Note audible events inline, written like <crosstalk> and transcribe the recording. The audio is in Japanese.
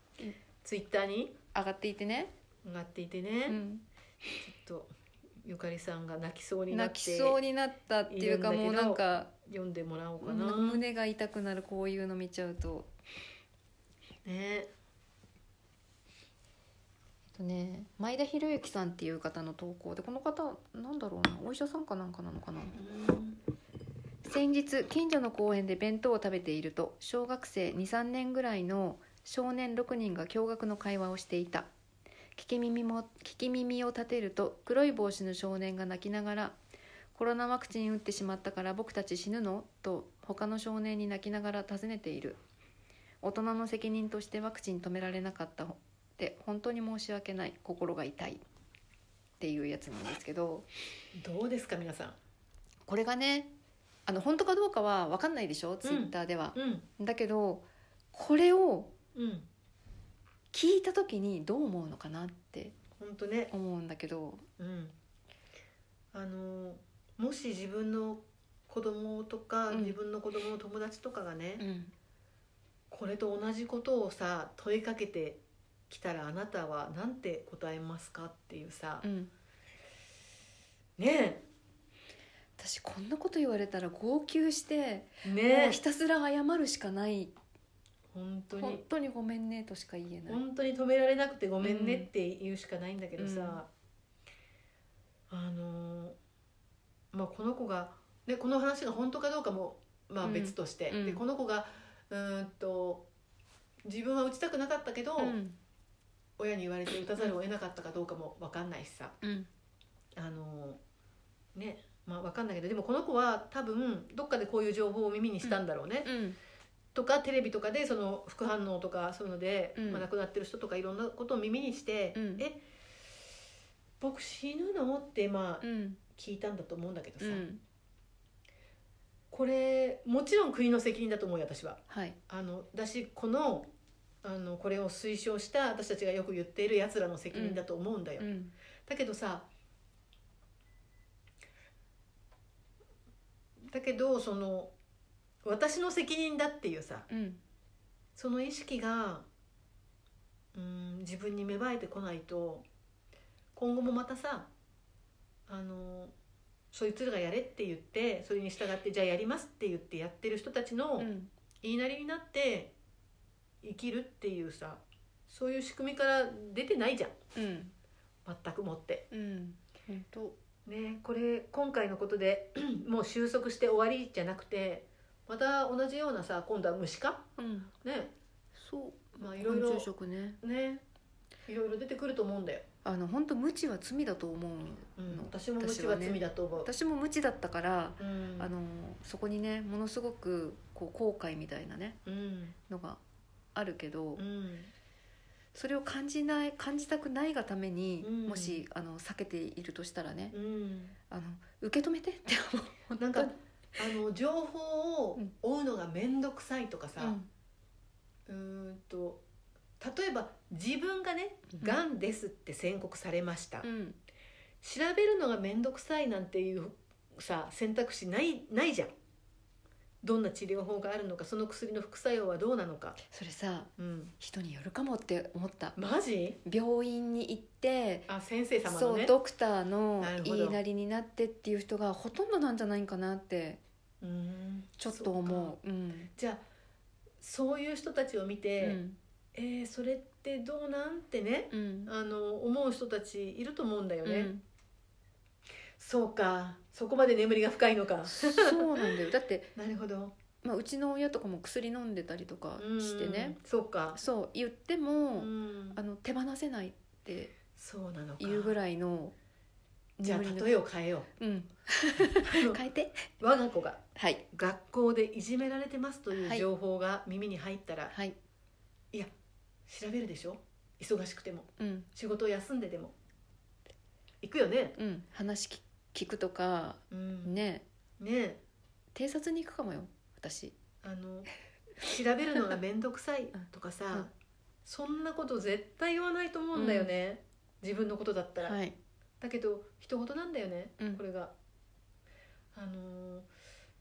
うんツイッターに上がっていてね、上がっていてね、うちょっん、とゆかりさんが泣きそうになっ泣てきそうになったっていうかいるもうんだけどなんか読んでもらおううかんな、なんか胸が痛くなるこういうの見ちゃうとねえっとね前田博之さんっていう方の投稿でこの方なんだろうなお医者さんかなんかなのかな先日近所の公園で弁当を食べていると小学生23年ぐらいの少年6人が驚愕の会話をしていた聞き耳も聞き耳を立てると黒い帽子の少年が泣きながら「コロナワクチン打ってしまったから僕たち死ぬの?」と他の少年に泣きながら尋ねている大人の責任としてワクチン止められなかったって本当に申し訳ない心が痛いっていうやつなんですけどどうですか皆さんこれがねあの本当かどうかは分かんないでしょツイッターでは、うんだけどこれをうん聞いた時にどう思うのかなって本当ね思うんだけどうんあのもし自分の子供とか、うん自分の子供の友達とかがね、うんこれと同じことをさ問いかけてきたらあなたはなんて答えますかっていうさ、うんね私こんなこと言われたら号泣して、えもねうひたすら謝るしかない本当本に当にごめんねとしか言えない、本当に止められなくてごめんねって言うしかないんだけどさ、あのまあこの子がでこの話が本当かどうかもまあうん別として、うんでこの子がうーんと自分は打ちたくなかったけど、うん親に言われて打たざるを得なかったかどうかも分かんないしさうんあのねまあ分かんないけどでもこの子は多分どっかでこういう情報を耳にしたんだろうね、うんとかテレビとかでその副反応とかそういうので、うんまあ、亡くなってる人とかいろんなことを耳にして「うんえ僕死ぬの?」ってまあうん聞いたんだと思うんだけどうさ、んこれもちろん国の責任だと思うよ私は。はいあのだしこのあのこれを推奨した私たちがよく言っているやつらの責任だと思うんだよ。うんだけどさだけどその私の責任だっていうさうんその意識がうん自分に芽生えてこないと今後もまたさあのそいつらがやれって言ってそれに従ってじゃあやりますって言ってやってる人たちうのん言いなりになって生きるっていうさそういう仕組みから出てないじゃんうん全くもって。うん本当ねこれ今回のことで <clears throat> もう収束して終わりじゃなくてまた同じようなさ今度は虫化うんねそうまあいろいろ昆虫食ねねいろいろ出てくると思うんだよ、あの本当無知は罪だと思ううんの私も虫は罪だと思う、私も無知だったから、うんあのそこにねものすごくこう後悔みたいなねうんのがあるけど、うんそれを感じない感じたくないがために、うんもしあの避けているとしたらね、うんあの受け止めてって思う本当なにんかあの情報を追うのが面倒くさいとかさ、うーんと例えば自分がね「がんです」って宣告されました、うんうん調べるのが面倒くさいなんていうさ選択肢ないないじゃんどんな治療法があるのかその薬の副作用はどうなのか、それさうん、人によるかもって思ったマジ病院に行ってあ先生様のそうねドクターのなるほど言いなりになってっていう人がほとんどなんじゃないかなってうーんちょっとそう思かううん、じゃあそういう人たちを見て、うんえーそれってどうなんてねうんあの思う人たちいると思うんだよね、うんそうかそこまで眠りが深いのかそうなんだよだってなるほどまあ、うちの親とかも薬飲んでたりとかしてね、うんそうかそう言っても、うんあの手放せないってそうなのかいうぐらいのじゃあ例えを変えよえうんうあの <laughs> 変えて我が子がはい学校でいじめられてますといはうい情報が耳に入ったら、はい調べるでしょ忙しくてもうん仕事を休んででも行くよねうん話聞聞くとかうんねねえ偵察に行くかもよ私 <laughs> あの調べるのが面倒くさいとかさ、うんそんなこと絶対言わないと思うんだよね、自分のことだったら、はいだけど人事なんだよね、うんこれがあのー